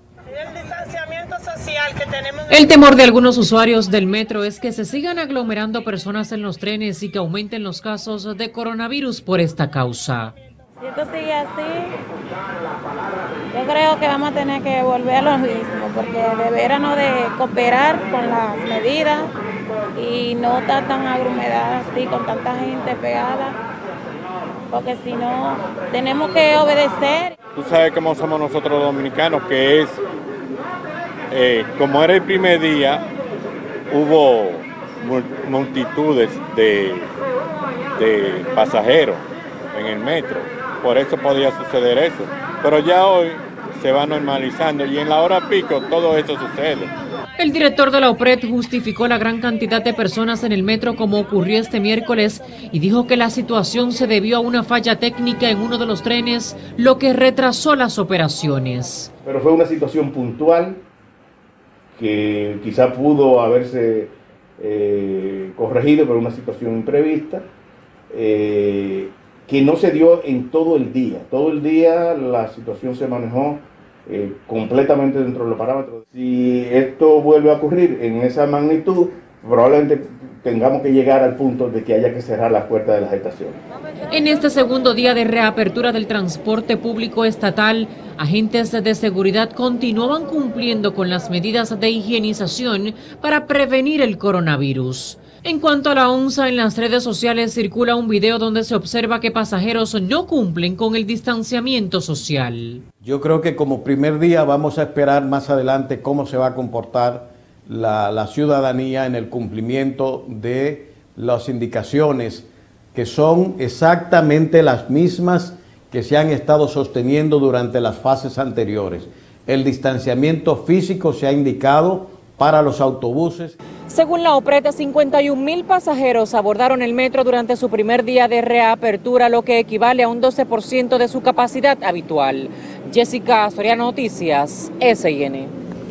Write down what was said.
El temor de algunos usuarios del metro es que se sigan aglomerando personas en los trenes y que aumenten los casos de coronavirus por esta causa. Si esto sigue así, yo creo que vamos a tener que volver a lo mismo, porque deberíamos de cooperar con las medidas y no estar tan aglomeradas así, con tanta gente pegada, porque si no, tenemos que obedecer. Tú sabes cómo somos nosotros dominicanos, que es eh, como era el primer día, hubo multitudes de, de pasajeros en el metro. Por eso podía suceder eso. Pero ya hoy se va normalizando y en la hora pico todo eso sucede. El director de la OPRED justificó la gran cantidad de personas en el metro como ocurrió este miércoles y dijo que la situación se debió a una falla técnica en uno de los trenes, lo que retrasó las operaciones. Pero fue una situación puntual que quizá pudo haberse eh, corregido por una situación imprevista, eh, que no se dio en todo el día. Todo el día la situación se manejó eh, completamente dentro de los parámetros. Si esto vuelve a ocurrir en esa magnitud, probablemente tengamos que llegar al punto de que haya que cerrar las puertas de las estaciones. En este segundo día de reapertura del transporte público estatal, agentes de seguridad continuaban cumpliendo con las medidas de higienización para prevenir el coronavirus. En cuanto a la onza, en las redes sociales circula un video donde se observa que pasajeros no cumplen con el distanciamiento social. Yo creo que como primer día vamos a esperar más adelante cómo se va a comportar la, ciudadanía en el cumplimiento de las indicaciones que son exactamente las mismas que se han estado sosteniendo durante las fases anteriores. El distanciamiento físico se ha indicado para los autobuses. Según la OPRET, 51 mil pasajeros abordaron el metro durante su primer día de reapertura, lo que equivale a un 12% de su capacidad habitual. Jessica Soriano Noticias, SIN.